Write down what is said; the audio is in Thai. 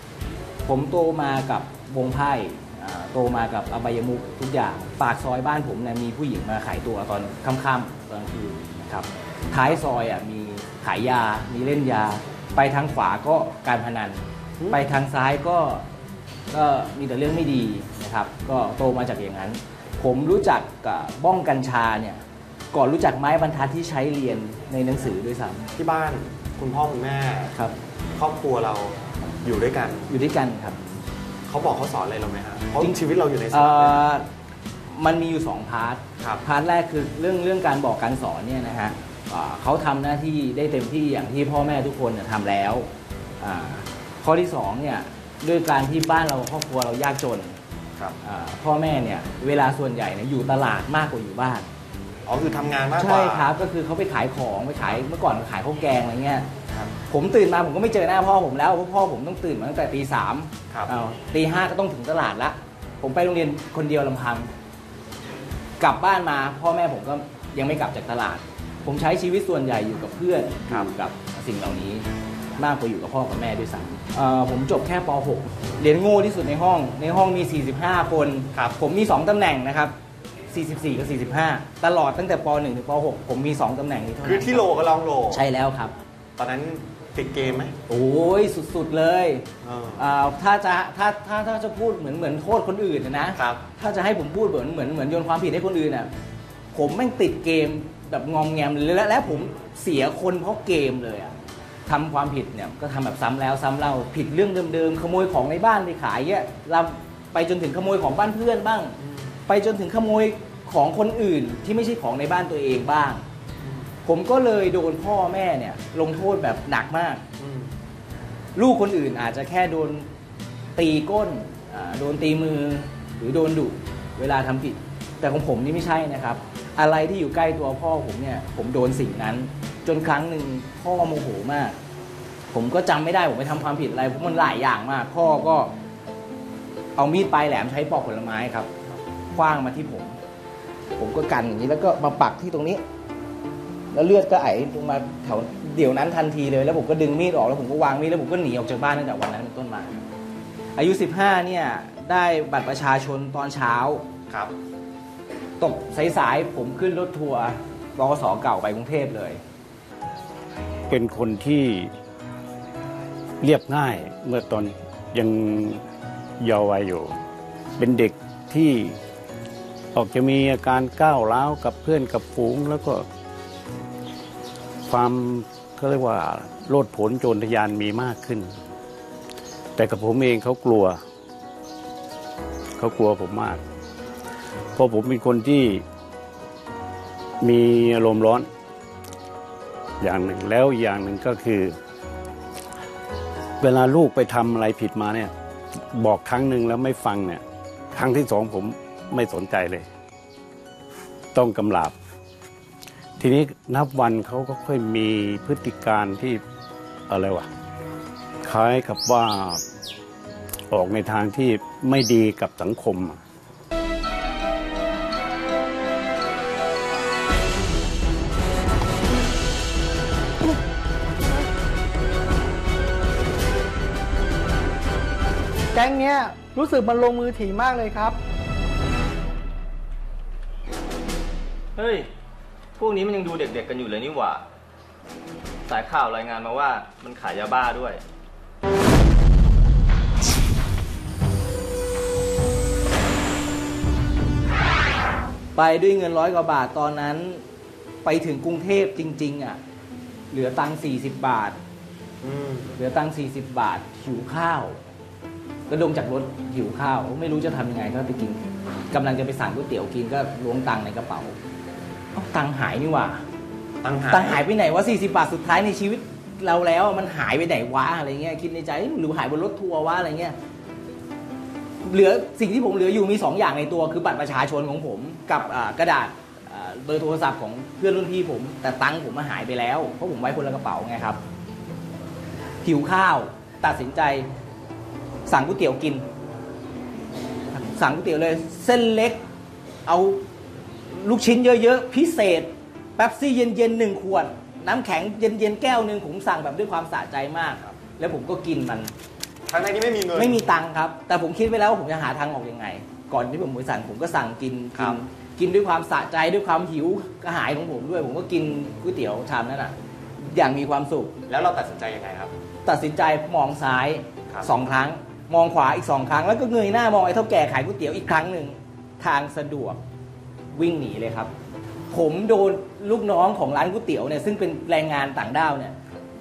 ผมโตมากับวงไพ่อ่าโตมากับอบายมุกทุกอย่าง ปากซอยบ้านผมเนี่ยมีผู้หญิงมาขายตัวตอนค่ำๆตอนกลางคืนนะครับ ท้ายซอยอะมีขายยา มีเล่นยา ไปทางขวาก็การพนันไปทางซ้ายก็ก็มีแต่เรื่องไม่ดีนะครับ ก็โตมาจากอย่างนั้น ผมรู้จักกับบ้องกัญชาเนี่ย ก่อนรู้จักไม้บรรทัดที่ใช้เรียนในหนังสือด้วยซ้ที่บ้านคุณพ่อคุณแม่ำครับ ครอบครัวเราอยู่ด้วยกันอยู่ด้วยกันครับ เขาบอกเขาสอนอะไรเราไหมฮะเพราะจริง ชีวิตเราอยู่ในสเอ่นามเลยนะอมันมีอยู่สองพาร์ท ครับ พาร์ทแรกคือเรื่องเรื่องการบอกการสอนเนี่ยนะฮะอ่าเขาทำหน้าที่ได้เต็มที่อย่างที่พ่อแม่ทุกคนเนี่ยทำแล้วอ่าข้อที่สองเนี่ยด้วยการที่บ้านเราครอบครัวเรายากจนครับ อ่าพ่อแม่เนี่ยเวลาส่วนใหญ่เนี่ยอยู่ตลาดมากกว่าอยู่บ้าน อ๋อคือทำงานมากกว่า ใช่ครับก็คือเขาไปขายของไปขายเมื่อก่อนขายข้าวแกงอะไรเงี้ยครับผมตื่นมาผมก็ไม่เจอหน้าพ่อผมแล้วเพราะพ่อผมต้องตื่นมาตั้งแต่ตีสามครับอ้าวตีห้าก็ต้องถึงตลาดละผมไปโรงเรียนคนเดียวลำพัง กลับบ้านมาพ่อแม่ผมก็ยังไม่กลับจากตลาด ผมใช้ชีวิตส่วนใหญ่อยู่กับเพื่อนอยู่กับสิ่งเหล่านี้ มากกว่าอยู่กับพ่อกับแม่ด้วยซ้ำเอ่อผมจบแค่ป .6 เรียนโง่ที่สุดในห้อง ในห้องมี 45 คน ครับ ผมมี 2ตำแหน่งนะครับ 44 กับ 45 ตลอดตั้งแต่ป .1 ถึงป .6 ผมมี 2ตำแหน่งนี้เท่านั้นคือที่โลก็ลองโล ใช่แล้วครับ ตอนนั้นติดเกมไหม โอ้ยสุดๆเลยเอออ่าถ้าจะถ้าถ้าถ้าจะพูดเหมือนเหมือนโทษคนอื่นนะนะ ครับ ถ้าจะให้ผมพูดเหมือนเหมือนเหมือนโยนความผิดให้คนอื่นน่ะผมแม่งติดเกมแบบงอมแงมเลยและและผมเสียคนเพราะเกมเลยอะทำความผิดเนี่ยก็ทำแบบซ้ำแล้วซ้ำเล่าผิดเรื่องเดิมๆขโมยของในบ้านไปขายเนี่ยเราไปจนถึงขโมยของบ้านเพื่อนบ้าง ไปจนถึงขโมยของคนอื่นที่ไม่ใช่ของในบ้านตัวเองบ้าง ผมก็เลยโดนพ่อแม่เนี่ย ลงโทษแบบหนักมาก อืมลูกคนอื่นอาจจะแค่โดนตีก้นอ่าโดนตีมือ หรือโดนดุเวลาทำผิด แต่ของผมนี่ไม่ใช่นะครับ อะไรที่อยู่ใกล้ตัวพ่อผมเนี่ย ผมโดนสิ่งนั้น จนครั้งหนึ่งพ่อโมโหมาก ผมก็จำไม่ได้ผมไปทำความผิดอะไรเพราะมันหลายอย่างมาก พ่อก็เอามีดปลายแหลมใช้ปอกผลไม้ครับ คว้างมาที่ผม ผมก็กันอย่างนี้แล้วก็มาปักที่ตรงนี้ แล้วเลือดก็ไหลลงมาแถวเดี๋ยวนั้นทันทีเลย แล้วผมก็ดึงมีดออกแล้วผมก็วางมีดแล้วผมก็หนีออกจากบ้านตั้งแต่วันนั้นเป็นต้นมา อายุ 15 เนี่ยได้บัตรประชาชนตอนเช้าครับ ตกสายๆผมขึ้นรถทัวร์บกสเก่าไปกรุงเทพเลย เป็นคนที่เรียบง่ายเมื่อตอนยังเยาว์วัยอยู่ เป็นเด็กที่ ออกจะมีอาการก้าวร้าวกับเพื่อนกับฝูง แล้วก็ ความเขาเรียกว่าโลดผนโจรทยานมีมากขึ้น แต่กับผมเองเขากลัว เขากลัวผมมาก เพราะผมเป็นคนที่มีอารมณ์ร้อน อย่างหนึ่งแล้วอีกอย่างหนึ่งก็คือ เวลาลูกไปทำอะไรผิดมาเนี่ย บอกครั้งหนึ่งแล้วไม่ฟังเนี่ย ครั้งที่สองผม ไม่สนใจเลย ต้องกำลาบ ทีนี้นับวันเขาก็ค่อยมีพฤติการที่อะไรวะคล้ายกับว่าออกในทางที่ไม่ดีกับสังคมอะแก๊งเนี้ยรู้สึกมันลงมือถี่มากเลยครับ เฮ้ย พวกนี้มันยังดูเด็กๆกันอยู่เลยนี่หว่า สายข่าวรายงานมาว่ามันขายยาบ้าด้วย ไปด้วยเงินร้อยกว่าบาทตอนนั้นไปถึงกรุงเทพจริง ๆ อะ เหลือตังค์40 บาท เหลือตังค์40 บาท หิวข้าวก็ลงจากรถหิวข้าว ไม่รู้จะทำยังไงก็ไปกินกำลังจะไปสั่งก๋วยเตี๋ยวกินก็ล้วงตังค์ในกระเป๋า เอ้าตังค์หายนี่หว่าตั้งหาตังค์หายไปไหนวะ40 บาทสุดท้ายในชีวิตเราแล้วมันหายไปไหนวะอะไรเงี้ยคิดในใจเอ๊ะหรือหายบนรถทัวร์วะอะไรเงี้ยเหลือสิ่งที่ผมเหลืออยู่มีสองอย่างในตัวคือบัตรประชาชนของผมกับอ่ากระดาษอ่าเบอร์โทรศัพท์ของเพื่อนรุ่นพี่ผม แต่ตังค์ผมมาหายไปแล้วเพราะผมไว้คนละกระเป๋าไงครับหิวข้าวตัดสินใจสั่งก๋วยเตี๋ยวกิน สั่งก๋วยเตี๋ยวเลย เส้นเล็ก เอา ลูกชิ้นเยอะๆ พิเศษแป๊บซี่เย็นๆหนึ่งขวด น้ำแข็งเย็นๆแก้วหนึ่งผมสั่งแบบด้วยความสะใจมากครับ แล้วผมก็กินมันทั้งในที่ไม่มีเงิน ไม่มีตังค์ครับ แต่ผมคิดไว้แล้วว่าผมจะหาทางออกยังไง ก่อนที่ผมไปสั่งผมก็สั่งกินครักิบ นกินด้วยความสะใจด้วยความหิวกระหายของผมด้วย ผมก็กินก๋วยเตี๋ยวชามนั้นอะ อย่างมีความสุข แล้วเราตัดสินใจยังไงครับ ตัดสินใจมองซ้ายครับ สองครั้ง มองขวาอีกสองครั้ง แล้วก็เงยหน้ามองไอ้เท่าแก่ขายก๋วยเตี๋ยวอีกครั้งหนึ่งทางสะดวก วิ่งหนีเลยครับ ผมโดนลูกน้องของร้านก๋วยเตี๋ยวเนี่ยซึ่งเป็นแรงงานต่างด้าวเนี่ย